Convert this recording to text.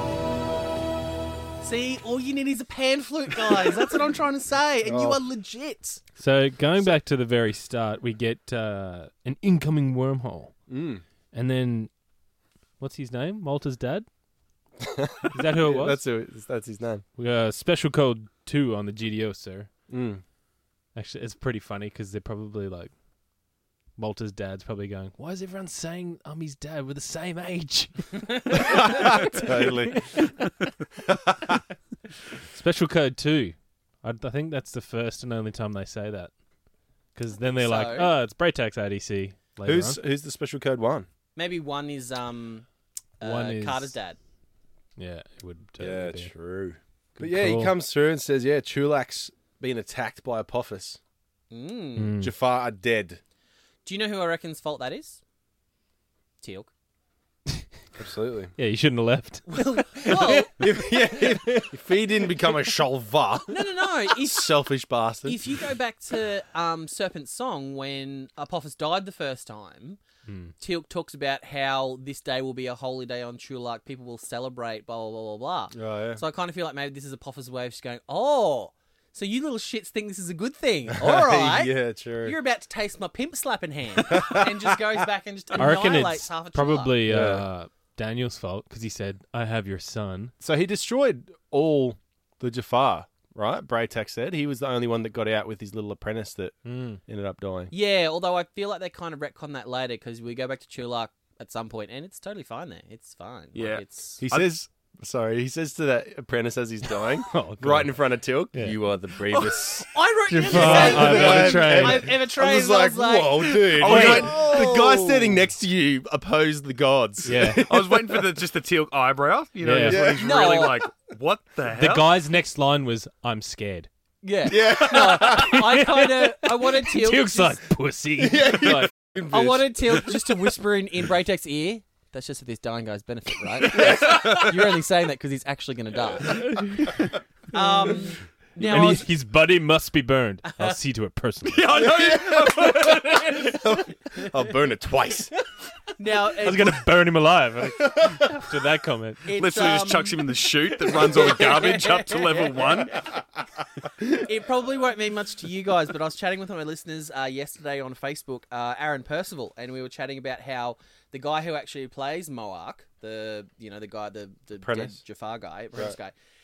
See, all you need is a pan flute, guys. That's what I'm trying to say, and you Oh. are legit. So going back to the very start, we get uh, an incoming wormhole, Mm. and then what's his name? Walter's dad. Is that who it was? That's who, that's his name. We got a special code two on the GDO, sir. Mm. Actually, it's pretty funny because they're probably like, Walter's dad's probably going, "Why is everyone saying I'm his dad? We're the same age." Totally. special code two. I, I think that's the first and only time they say that, because then they're like, So- "Oh, it's Braytax ADC." Later who's on. who's the special code one? Maybe one is um, uh, One is- Carter's dad. yeah? It would totally be. true. But Good yeah, call. he comes through and says, "Yeah, Chulak's been attacked by Apophis. Mm. Mm. Jafar are dead." Do you know who I reckon's fault that is? Teal'c. Absolutely. Yeah, you shouldn't have left. Well, if, yeah, if, if he didn't become a Shalva, no, no, no. If, selfish bastard. if you go back to um, Serpent's Song, when Apophis died the first time, Hmm. Teal'c talks about how this day will be a holy day on Chulak. People will celebrate, blah, blah, blah, blah, blah. oh yeah. So I kind of feel like maybe this is Apophis' way of just going, oh, so you little shits think this is a good thing. All right. yeah, true. You're about to taste my pimp slapping hand, and just goes back and just I reckon annihilates it's half of Chulak. probably uh, Yeah. Daniel's fault because he said, "I have your son." So he destroyed all the Jafar, right? Braytax said he was the only one that got out with his little apprentice that ended up dying. Yeah, although I feel like they kind of retcon that later because we go back to Chulak at some point, and it's totally fine there. It's fine. Like, Yeah. it's He says Sorry, he says to that apprentice as he's dying, Oh, God. right in front of Tilk, Yeah. "You are the bravest." I wrote you the Fuck, I've same ever I'm- tried. I've ever trained. I was like, "Whoa, dude!" I was Wait, like, the guy standing next to you opposed the gods. Yeah. I was waiting for the just the teal eyebrow. You know, Yeah. just when he's No. really like, what the The hell? guy's next line was, "I'm scared." yeah, yeah. No, I kind of I wanted Teal. Tilk's like pussy. Like, I wanted Teal just to whisper in in Braytek's ear. That's just for this dying guy's benefit, right? You're only saying that because he's actually going to die. Um, now I and was- his, his body must be burned. I'll see to it personally. Yeah, I know. I'll burn it twice. now I was gonna burn him alive. After that comment, It's, Literally just um, chucks him in the chute that runs all the garbage up to level one. It probably won't mean much to you guys, but I was chatting with one of my listeners uh, yesterday on Facebook, uh, Aaron Percival, and we were chatting about how the guy who actually plays Moark, the you know the guy, the the dead Prentice. Jafar guy, Prentice guy,